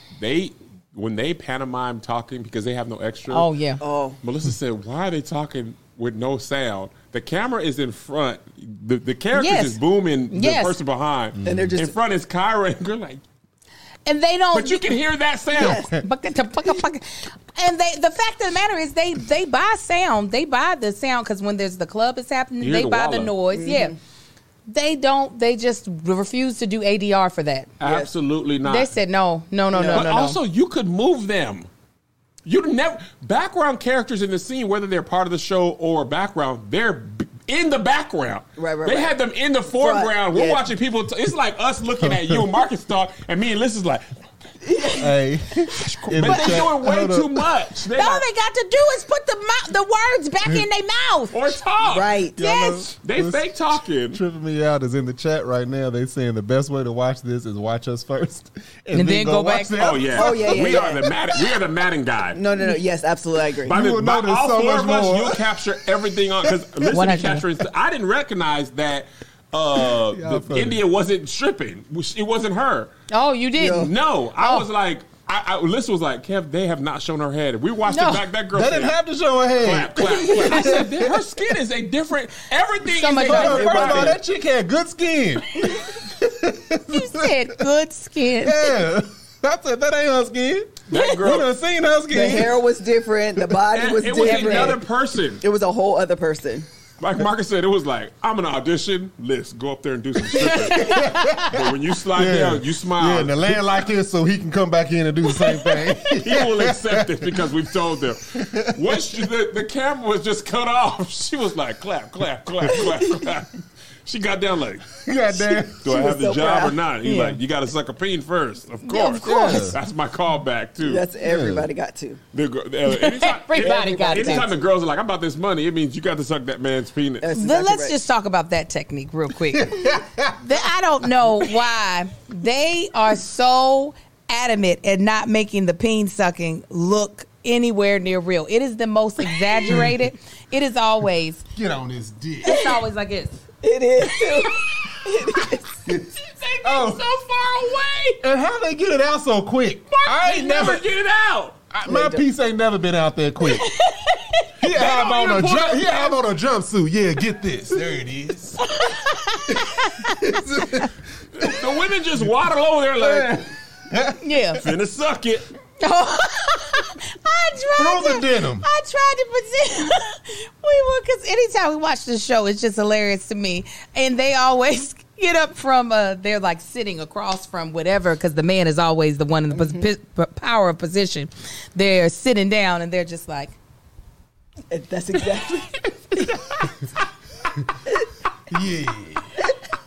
they when they pantomime talking because they have no extra. Oh yeah. Oh, Melissa said, "Why are they talking with no sound? The camera is in front. The the character Yes. is booming. Yes. The person behind, And they're just- in front is Kyra, and we're like, And they don't. but you can hear that sound. Bucka to bucka bucka. And they, the fact of the matter is, they they buy sound. They buy the sound because when there's the club is happening, You hear they the Mm-hmm. buy the wallow. noise. Yeah. They don't. They just refuse to do ADR for that. Absolutely not. They said no, no, no, no, but no, no. also, you could move them. You never background characters in the scene, whether they're part of the show or background, they're b- in the background. Right, right, They right. had them in the foreground. We're yeah. watching people. T- it's like us looking at you, and Marcus talk, and me and Liz is like, Hey, in the but they're chat- doing way hold up. too much. They're all like- they got to do is put the mouth, the words back in their mouth. or talk. right. Y'all know Yes. They what's fake talking. Tripping me out is in the chat right now. They saying the best way to watch this is watch us first and, And then go watch back- the Oh other- yeah. Oh, yeah, yeah, we yeah. are the Madden. We are the Madden guy. No, no, no. Yes, absolutely. I agree. By You the, will by notice all so four much of us, more. you'll capture everything on. Because listen, What I to do. capture is- I didn't recognize that uh, Y'all the funny. India wasn't stripping. It wasn't her. Oh, you didn't. No, I Oh. was like, I, I, Lissa was like, Kev, they have not shown her head. We watched No. it back. That girl. They said, didn't have to show a head. Clap, clap, clap. I said, "Dude, her skin is a different. Everything So is much a Hold on, First different of all, body. that chick had good skin. You said good skin. Yeah. I said that ain't her skin. That We girl- done seen her skin. The hair was different. The body And was it was different. another person. it was a whole other person. Like Marcus said, it was like, I'm gonna audition. Let's go up there and do some shit. but when you slide down, you Yeah, smile. and the land like this so he can come back in and do the same thing. he will accept it because we've told them. Once you- the, the camera was just cut off, she was like, clap, clap, clap, clap, clap. She got down like, Goddamn. do I was have the so job proud. or not? He's Yeah. like, you got to suck a peen first. Of Yeah, course. of course. That's my callback, too. That's everybody got to. the, gr- uh, anytime, Everybody got it. Anytime the girls are like, I'm about this money, it means you got to suck that man's penis. That's But exactly let's right. just talk about that technique real quick. The- I don't know why they are so adamant at not making the peen sucking look anywhere near real. It is the most exaggerated. it is always. Get on his dick. It's always like this. It is too. Oh. so And how they get it out so quick? I ain't never. never get it out. I- my piece ain't never been out there quick. He have don't on a even pull jump, it- he have on a jumpsuit. Yeah, get this. There it is. The women just waddle over there like, Yeah. finna suck it. I tried Through to, the denim. I tried to pretend we were because anytime we watch the show, it's just hilarious to me. And they always get up from uh, they're like sitting across from whatever because the man is always the one in the pos- Mm-hmm. p- power of position. They're sitting down and they're just like. That's exactly. Yeah.